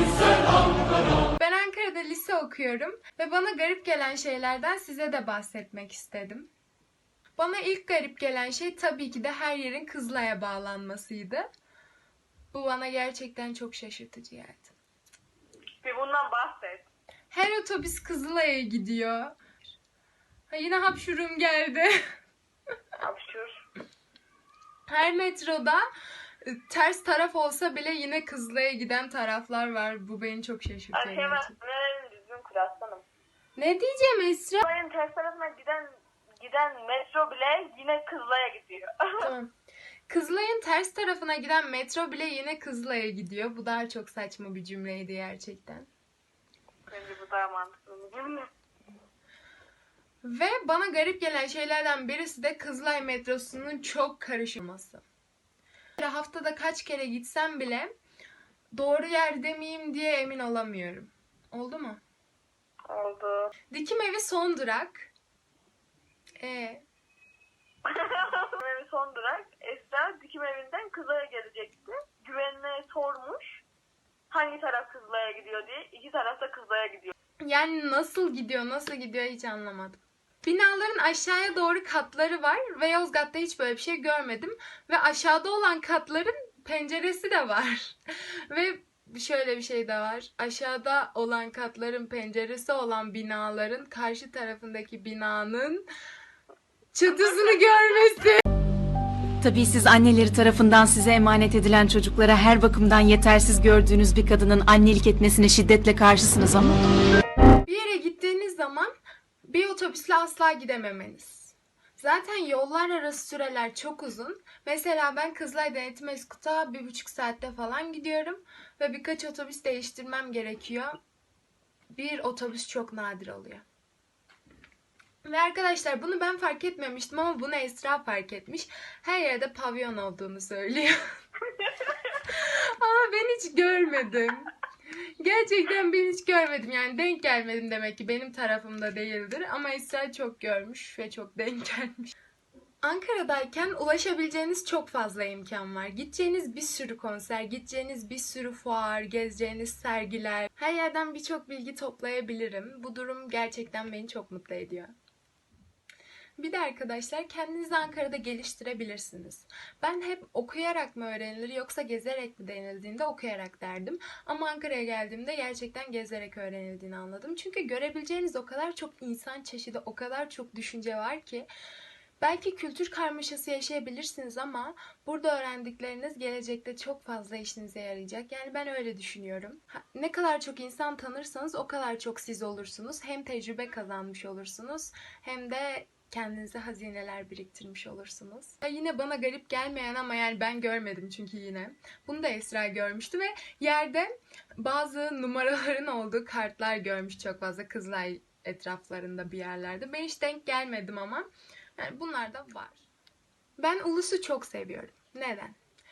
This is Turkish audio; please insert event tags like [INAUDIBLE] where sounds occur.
Ben Ankara'da lise okuyorum ve bana garip gelen şeylerden size de bahsetmek istedim. Bana ilk garip gelen şey tabii ki de her yerin Kızılay'a bağlanmasıydı. Bu bana gerçekten çok şaşırtıcı geldi. Bir bundan bahset. Her otobüs Kızılay'a gidiyor. Ha, yine hapşurum geldi. [LAUGHS] Abşur. Her metroda e, ters taraf olsa bile yine Kızılay'a giden taraflar var. Bu beni çok şaşırtıyor. Ay hemen gerçekten. nereni düzgün kur aslanım. Ne diyeceğim Esra? Kızılay'ın ters tarafına giden giden metro bile yine Kızılay'a gidiyor. [LAUGHS] Tamam. Kızılay'ın ters tarafına giden metro bile yine Kızılay'a gidiyor. Bu daha çok saçma bir cümleydi gerçekten. Bence bu daha mantıklı bir cümle. Ve bana garip gelen şeylerden birisi de Kızılay metrosunun çok karışılması. Haftada kaç kere gitsem bile doğru yerde miyim diye emin olamıyorum. Oldu mu? Oldu. Dikim evi son durak. Ee, Benim son durak Esra dikim evinden Kızılay'a gelecekti. Güvenliğe sormuş hangi taraf Kızılay'a gidiyor diye. İki taraf da Kızılay'a gidiyor. yani nasıl gidiyor, nasıl gidiyor hiç anlamadım. Binaların aşağıya doğru katları var ve Yozgat'ta hiç böyle bir şey görmedim. Ve aşağıda olan katların penceresi de var. [LAUGHS] ve şöyle bir şey de var. Aşağıda olan katların penceresi olan binaların karşı tarafındaki binanın çatısını görmesi. Tabii siz anneleri tarafından size emanet edilen çocuklara her bakımdan yetersiz gördüğünüz bir kadının annelik etmesine şiddetle karşısınız ama Bir yere bir otobüsle asla gidememeniz. Zaten yollar arası süreler çok uzun. Mesela ben Kızılay Denetim Eskut'a bir buçuk saatte falan gidiyorum. Ve birkaç otobüs değiştirmem gerekiyor. Bir otobüs çok nadir oluyor. Ve arkadaşlar bunu ben fark etmemiştim ama bunu Esra fark etmiş. Her yerde pavyon olduğunu söylüyor. [LAUGHS] ama ben hiç görmedim. Gerçekten ben hiç görmedim. Yani denk gelmedim demek ki benim tarafımda değildir. Ama Esra çok görmüş ve çok denk gelmiş. Ankara'dayken ulaşabileceğiniz çok fazla imkan var. Gideceğiniz bir sürü konser, gideceğiniz bir sürü fuar, gezeceğiniz sergiler. Her yerden birçok bilgi toplayabilirim. Bu durum gerçekten beni çok mutlu ediyor. Bir de arkadaşlar kendinizi Ankara'da geliştirebilirsiniz. Ben hep okuyarak mı öğrenilir yoksa gezerek mi denildiğinde okuyarak derdim. Ama Ankara'ya geldiğimde gerçekten gezerek öğrenildiğini anladım. Çünkü görebileceğiniz o kadar çok insan çeşidi, o kadar çok düşünce var ki Belki kültür karmaşası yaşayabilirsiniz ama burada öğrendikleriniz gelecekte çok fazla işinize yarayacak. Yani ben öyle düşünüyorum. Ne kadar çok insan tanırsanız o kadar çok siz olursunuz. Hem tecrübe kazanmış olursunuz hem de kendinize hazineler biriktirmiş olursunuz. Ya Yine bana garip gelmeyen ama yani ben görmedim çünkü yine. Bunu da Esra görmüştü ve yerde bazı numaraların olduğu kartlar görmüş çok fazla Kızılay etraflarında bir yerlerde. Ben hiç denk gelmedim ama yani bunlar da var. Ben Ulus'u çok seviyorum. Neden?